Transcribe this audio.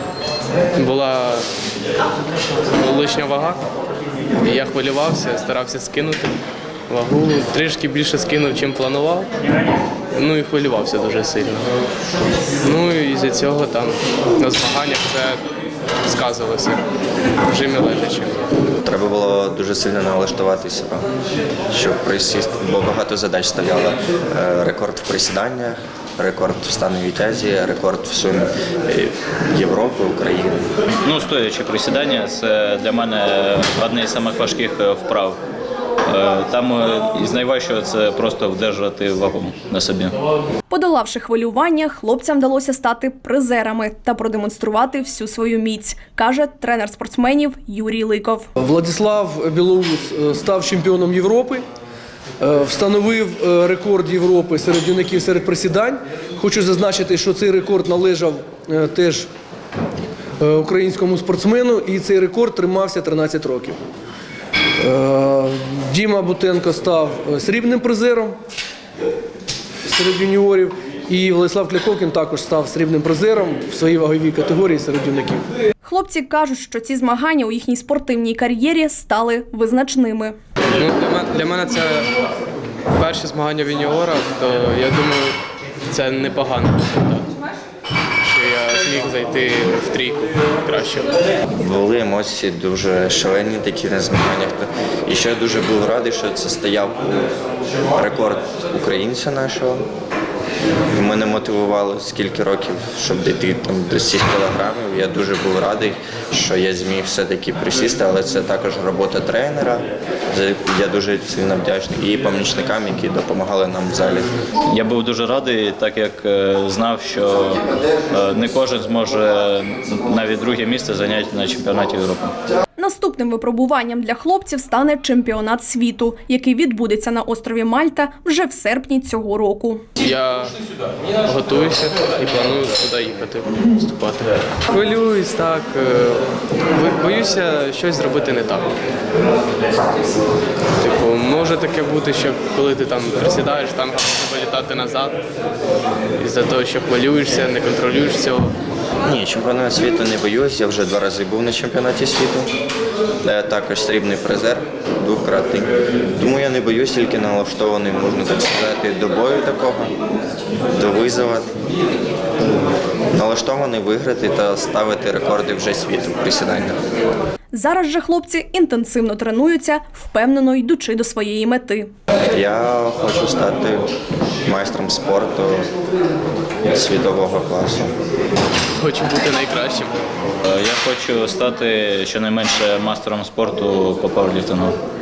була лишня вага. Я хвилювався, старався скинути вагу. Трішки більше скинув, чим планував. Ну і хвилювався дуже сильно. Ну і з-за цього там на змаганнях це сказувалося в жимі лежачи. Треба було дуже сильно налаштувати себе, щоб присісти, бо багато задач стояло. Е, Рекорд в присіданнях, рекорд в становій тязі, рекорд в сумі е, Європи, України. Ну, стоячи присідання, це для мене одне із самих важких е, вправ. Е, Там е, із найважчого це просто вдержувати вагу на собі. Подолавши хвилювання, хлопцям вдалося стати призерами та продемонструвати всю свою міць, каже тренер спортсменів Юрій Ликов. Владислав Білоус е, став чемпіоном Європи, встановив рекорд Європи серед юнаків серед присідань. Хочу зазначити, що цей рекорд належав теж українському спортсмену, і цей рекорд тримався 13 років. Е, Діма Бутенко став е, срібним призером серед юніорів. І Владислав Кляковкін також став срібним призером в своїй ваговій категорії серед юнаків. Хлопці кажуть, що ці змагання у їхній спортивній кар'єрі стали визначними. Ну, для, мене, для мене це перші змагання в юніорах, то я думаю, це. Що я зміг зайти в трійку краще. Були емоції дуже шалені такі на змаганнях. І ще дуже був радий, що це стояв рекорд українця нашого. І мене мотивувало скільки років, щоб дійти там до цих кілограмів. Я дуже був радий, що я зміг все-таки присісти, але це також робота тренера. Я дуже сильно вдячний і помічникам, які допомагали нам в залі. Я був дуже радий, так як е, знав, що е, не кожен зможе навіть друге місце зайняти на чемпіонаті Європи. Наступним випробуванням для хлопців стане чемпіонат світу, який відбудеться на острові Мальта вже в серпні цього року. Я готуюся і планую туди їхати виступати. Хвилююсь так. е, Боюся щось зробити не так. Типу, може таке бути, що коли ти там присідаєш, там може вилітати назад. Із-за того, що хвилюєшся, не контролюєш цього. Ні, чемпіонат світу не боюсь. Я вже два рази був на чемпіонаті світу. Е, Також срібний призер, двократний. Тому я не боюсь, тільки налаштований, можна так сказати, до бою такого, до визова. Налаштований виграти та ставити рекорди вже світу присідання. Зараз же хлопці інтенсивно тренуються, впевнено йдучи до своєї мети. Я хочу стати майстром спорту світового класу. Хочу бути найкращим. Я хочу стати щонайменше мастером спорту по пауерліфтингу.